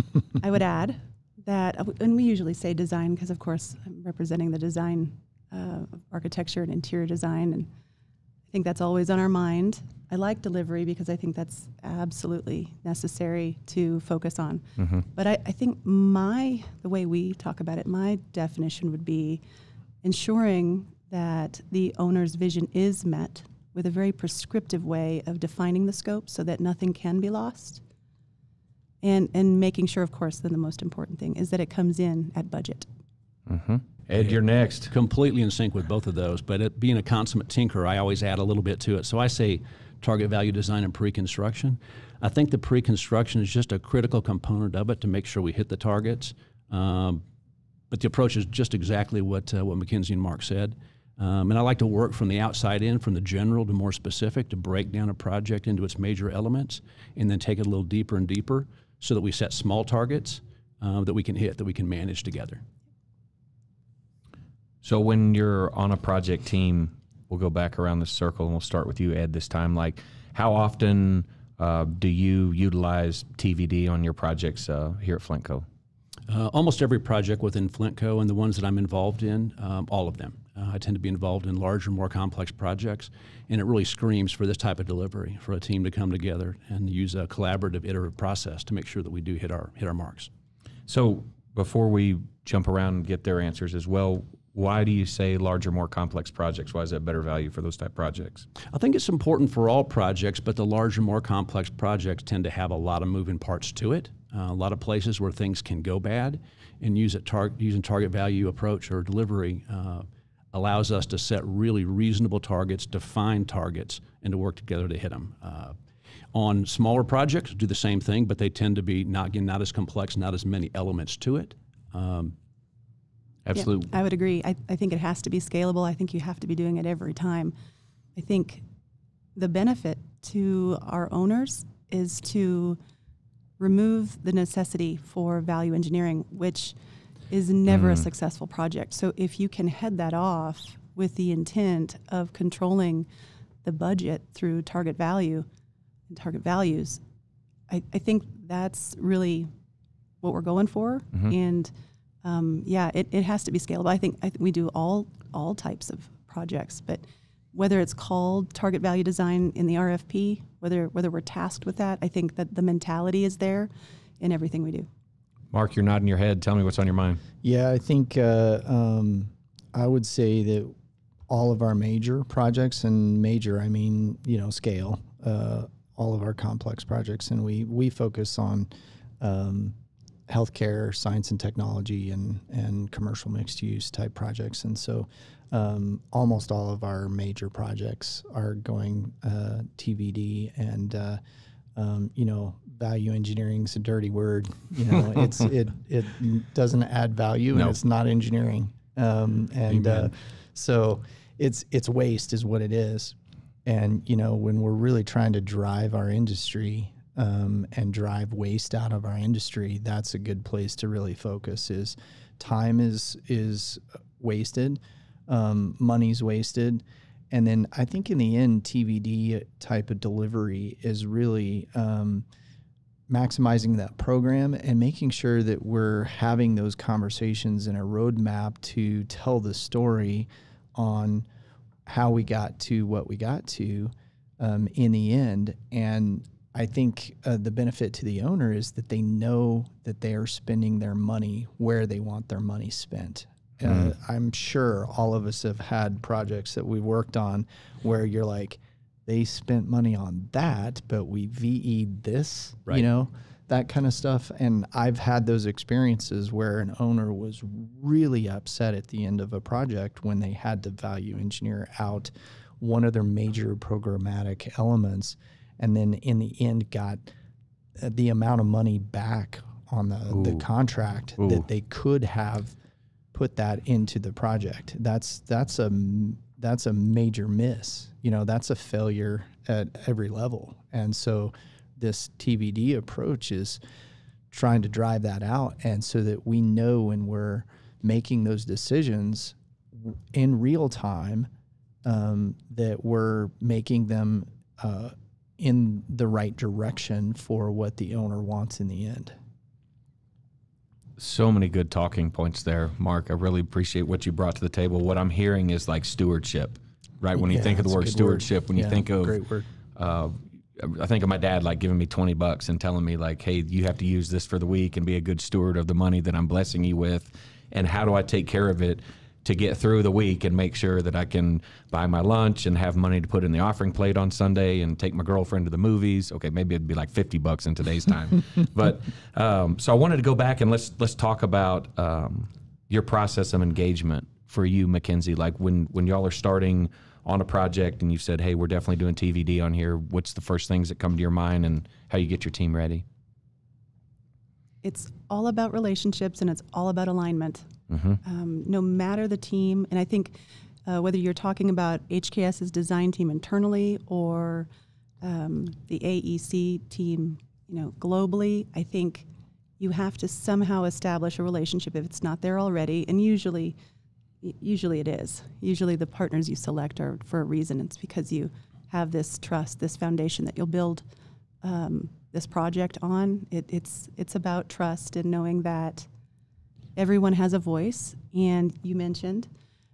I would add that, uh, and we usually say design because, of course, I'm representing the design uh, of architecture and interior design, and I think that's always on our mind. I like delivery because I think that's absolutely necessary to focus on. But I, I think my the way we talk about it, my definition would be ensuring that the owner's vision is met with a very prescriptive way of defining the scope so that nothing can be lost and and making sure of course then the most important thing is that it comes in at budget Ed, you're next. completely in sync with both of those. But it, being a consummate tinker, I always add a little bit to it. So I say target value design and pre-construction. I think the pre-construction is just a critical component of it to make sure we hit the targets. Um, but the approach is just exactly what uh, what Mackenzie and Mark said. Um, and I like to work from the outside in, from the general to more specific, to break down a project into its major elements, and then take it a little deeper and deeper, so that we set small targets uh, that we can hit, that we can manage together. So when you're on a project team, we'll go back around the circle and we'll start with you, Ed, this time. Like, how often uh, do you utilize TVD on your projects uh, here at Flintco? Uh, almost every project within Flintco and the ones that I'm involved in, um, all of them. Uh, I tend to be involved in larger, more complex projects, and it really screams for this type of delivery for a team to come together and use a collaborative, iterative process to make sure that we do hit our hit our marks. So before we jump around and get their answers as well, why do you say larger, more complex projects? Why is that better value for those type projects? I think it's important for all projects, but the larger, more complex projects tend to have a lot of moving parts to it. Uh, a lot of places where things can go bad, and use it tar- using target value approach or delivery uh, allows us to set really reasonable targets, define targets, and to work together to hit them. Uh, on smaller projects, do the same thing, but they tend to be not again not as complex, not as many elements to it. Um, Yeah, Absolutely. I would agree. I, I think it has to be scalable. I think you have to be doing it every time. I think the benefit to our owners is to remove the necessity for value engineering, which is never a successful project. So if you can head that off with the intent of controlling the budget through target value and target values, I, I think that's really what we're going for, and um, yeah, it, it has to be scalable. I think I think we do all all types of projects, but whether it's called target value design in the RFP, whether whether we're tasked with that, I think that the mentality is there in everything we do. Mark, you're nodding your head. Tell me what's on your mind. Yeah, I think uh, um, I would say that all of our major projects, and major, I mean, you know, scale, uh, all of our complex projects, and we we focus on um, healthcare, science and technology, and and commercial mixed use type projects, and so um, almost all of our major projects are going uh, TVD and. Uh, um, you know, value engineering is a dirty word. You know, it's it it doesn't add value Nope. and it's not engineering. Um, and uh, so it's it's waste is what it is. And you know, when we're really trying to drive our industry um, and drive waste out of our industry, that's a good place to really focus. Is time is is wasted, um, money's wasted, and then I think in the end, TVD type of delivery is really um, maximizing that program and making sure that we're having those conversations and a roadmap to tell the story on how we got to what we got to um, in the end. And I think uh, the benefit to the owner is that they know that they are spending their money where they want their money spent. Uh, I'm sure all of us have had projects that we worked on where you're like, they spent money on that, but we VE'd this, Right. you know, that kind of stuff. And I've had those experiences where an owner was really upset at the end of a project when they had to value engineer out one of their major programmatic elements and then in the end got uh, the amount of money back on the, the contract Ooh. that they could have put that into the project. That's that's a that's a major miss. You know, that's a failure at every level. And so this TVD approach is trying to drive that out and so that we know when we're making those decisions in real time um, that we're making them uh, in the right direction for what the owner wants in the end. So many good talking points there, Mark. I really appreciate what you brought to the table. What I'm hearing is like stewardship, right? When you think of the word good word. stewardship, when you think of great word. uh, I think of my dad like giving me 20 bucks and telling me like, "Hey, you have to use this for the week and be a good steward of the money that I'm blessing you with." And how do I take care of it to get through the week and make sure that I can buy my lunch and have money to put in the offering plate on Sunday and take my girlfriend to the movies? Okay, maybe it'd be like 50 bucks in today's time. but um, so I wanted to go back and let's let's talk about um, your process of engagement for you, Mackenzie. Like when when y'all are starting on a project and you said, "Hey, we're definitely doing TVD on here." What's the first things that come to your mind and how you get your team ready? It's all about relationships and it's all about alignment. Um, no matter the team, and I think uh, whether you're talking about HKS's design team internally or um, the AEC team, you know, globally, I think you have to somehow establish a relationship if it's not there already, and usually, usually it is. Usually, the partners you select are for a reason. It's because you have this trust, this foundation that you'll build um, this project on. It, it's it's about trust and knowing that everyone has a voice. And you mentioned